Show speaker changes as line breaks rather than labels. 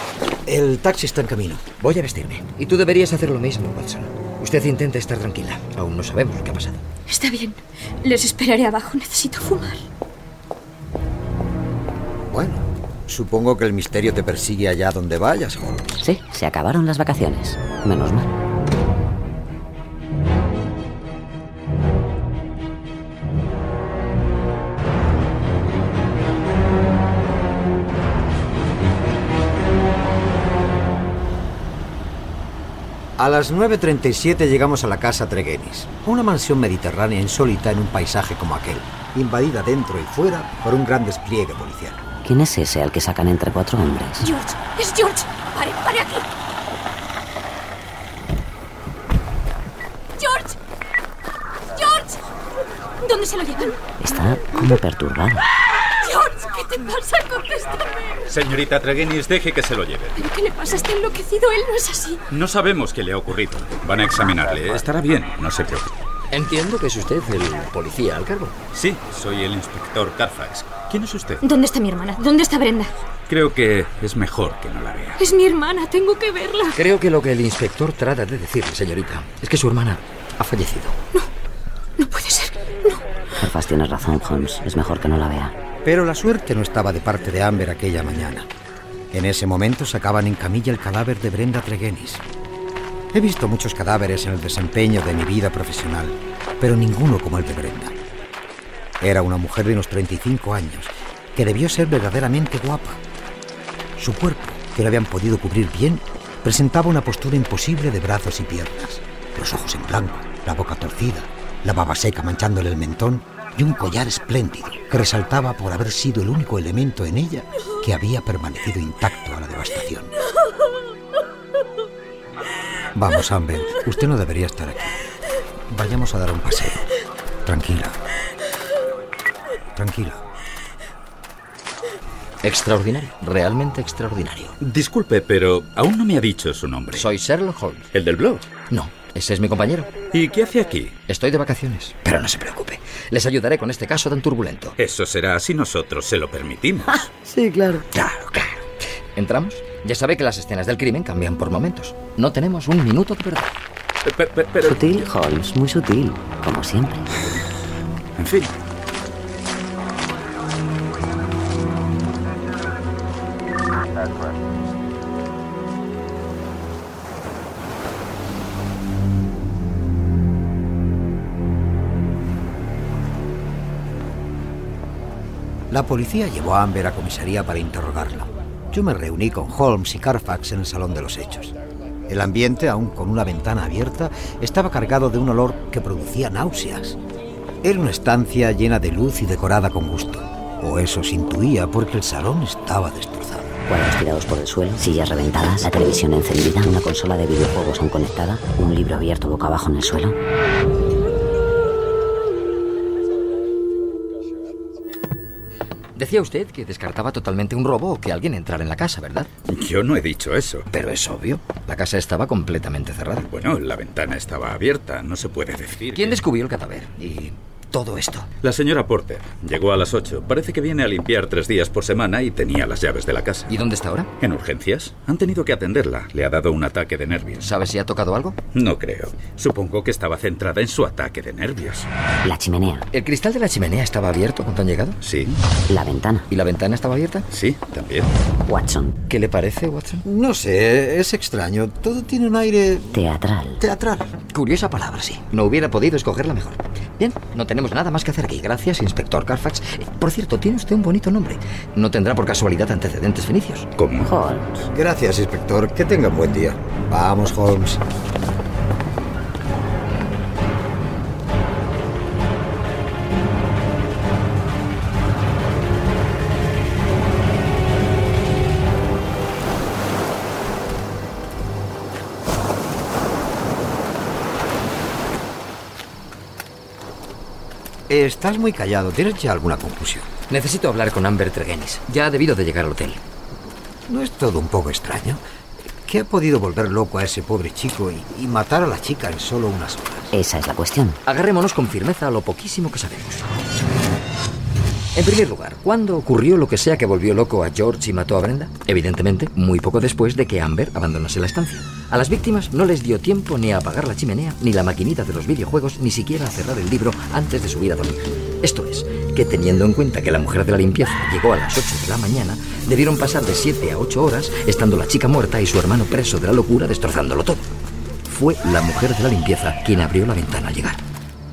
El taxi está en camino.
Voy a vestirme. Y tú deberías hacer lo mismo, Watson. Usted intenta estar tranquila. Aún no sabemos lo que ha pasado.
Está bien, les esperaré abajo, necesito fumar.
Bueno, supongo que el misterio te persigue allá donde vayas, Holmes.
Sí, se acabaron las vacaciones. Menos mal.
A las 9.37 llegamos a la casa Treguenis, una mansión mediterránea insólita en un paisaje como aquel, invadida dentro y fuera por un gran despliegue policial.
¿Quién es ese al que sacan entre cuatro hombres?
George, es George. Pare, pare aquí. George. George. ¿Dónde se lo llevan?
Está como perturbado.
George, ¿qué te pasa? Contéstame.
Señorita Treguenis, deje que se lo lleve.
¿Pero qué le pasa? Está enloquecido, él no es así.
No sabemos qué le ha ocurrido. Van a examinarle. Estará bien, no se preocupe.
Entiendo que es usted el policía al cargo.
Sí, soy el inspector Carfax. ¿Quién es usted?
¿Dónde está mi hermana? ¿Dónde está Brenda?
Creo que es mejor que no la vea.
Es mi hermana, tengo que verla.
Creo que lo que el inspector trata de decirle, señorita, es que su hermana ha fallecido.
No puede ser.
Carfas, tienes razón, Holmes. Es mejor que no la vea.
Pero la suerte no estaba de parte de Amber aquella mañana. En ese momento sacaban en camilla el cadáver de Brenda Tregenis. He visto muchos cadáveres en el desempeño de mi vida profesional, pero ninguno como el de Brenda. Era una mujer de unos 35 años, que debió ser verdaderamente guapa. Su cuerpo, que lo habían podido cubrir bien, presentaba una postura imposible de brazos y piernas. Los ojos en blanco, la boca torcida, la baba seca manchándole el mentón y un collar espléndido que resaltaba por haber sido el único elemento en ella que había permanecido intacto a la devastación. Vamos, Amber, usted no debería estar aquí. Vayamos a dar un paseo. Tranquila. Tranquila.
Extraordinario, realmente extraordinario.
Disculpe, pero aún no me ha dicho su nombre.
Soy Sherlock Holmes.
el del blog.
No, ese es mi compañero.
¿Y qué hace aquí?
Estoy de vacaciones. Pero no se preocupe. Les ayudaré con este caso tan turbulento.
Eso será si nosotros se lo permitimos.
Sí, claro.
Claro, claro. ¿Entramos? Ya sabe que las escenas del crimen cambian por momentos. No tenemos un minuto que perder.
Pe- pe- pe- Eh, Pero,
Sutil, Holmes, muy sutil, como siempre.
en fin.
La policía llevó a Amber a comisaría para interrogarla. Yo me reuní con Holmes y Carfax en el salón de los hechos. El ambiente, aun con una ventana abierta, estaba cargado de un olor que producía náuseas. Era una estancia llena de luz y decorada con gusto. O eso se intuía porque el salón estaba destrozado.
Cuadros tirados por el suelo, sillas reventadas, la televisión encendida, una consola de videojuegos aún conectada, un libro abierto boca abajo en el suelo.
Decía usted que descartaba totalmente un robo o que alguien entrara en la casa, ¿verdad?
Yo no he dicho eso.
Pero es obvio. La casa estaba completamente cerrada.
Bueno, la ventana estaba abierta, no se puede decir.
¿Quién
que-
descubrió el cadáver? Y todo esto.
La señora Porter. Llegó a las 8. Parece que viene a limpiar tres días por semana y tenía las llaves de la casa.
¿Y dónde está ahora?
¿En urgencias? Han tenido que atenderla. Le ha dado un ataque de nervios.
¿Sabe si ha tocado algo?
No creo. Supongo que estaba centrada en su ataque de nervios.
La chimenea,
¿El cristal de la chimenea estaba abierto cuando han llegado?
Sí,
la ventana.
¿Y la ventana estaba abierta?
sí, también.
Watson,
¿Qué le parece, Watson?
No sé, es extraño. Todo tiene un aire
teatral.
teatral.
Curiosa palabra, sí. No hubiera podido escogerla mejor. Bien, no tenemos nada más que hacer aquí. Gracias, inspector Carfax. Eh, Por cierto, tiene usted un bonito nombre. No tendrá por casualidad antecedentes fenicios.
¿Cómo?
Holmes,
Gracias, inspector. Que tenga buen día. Vamos, Holmes. Estás muy callado. ¿Tienes ya alguna conclusión?
Necesito hablar con Amber Tregenis. Ya ha debido de llegar al hotel.
¿No es todo un poco extraño? ¿Qué ha podido volver loco a ese pobre chico y, y matar a la chica en solo unas horas?
Esa es la cuestión.
Agarrémonos con firmeza a lo poquísimo que sabemos. En primer lugar, ¿cuándo ocurrió lo que sea que volvió loco a George y mató a Brenda? Evidentemente, muy poco después de que Amber abandonase la estancia. A las víctimas no les dio tiempo ni a apagar la chimenea, ni la maquinita de los videojuegos, ni siquiera a cerrar el libro antes de subir a dormir. Esto es, que teniendo en cuenta que la mujer de la limpieza llegó a las 8 de la mañana, debieron pasar de 7 a 8 horas, estando la chica muerta y su hermano preso de la locura destrozándolo todo. Fue la mujer de la limpieza quien abrió la ventana al llegar.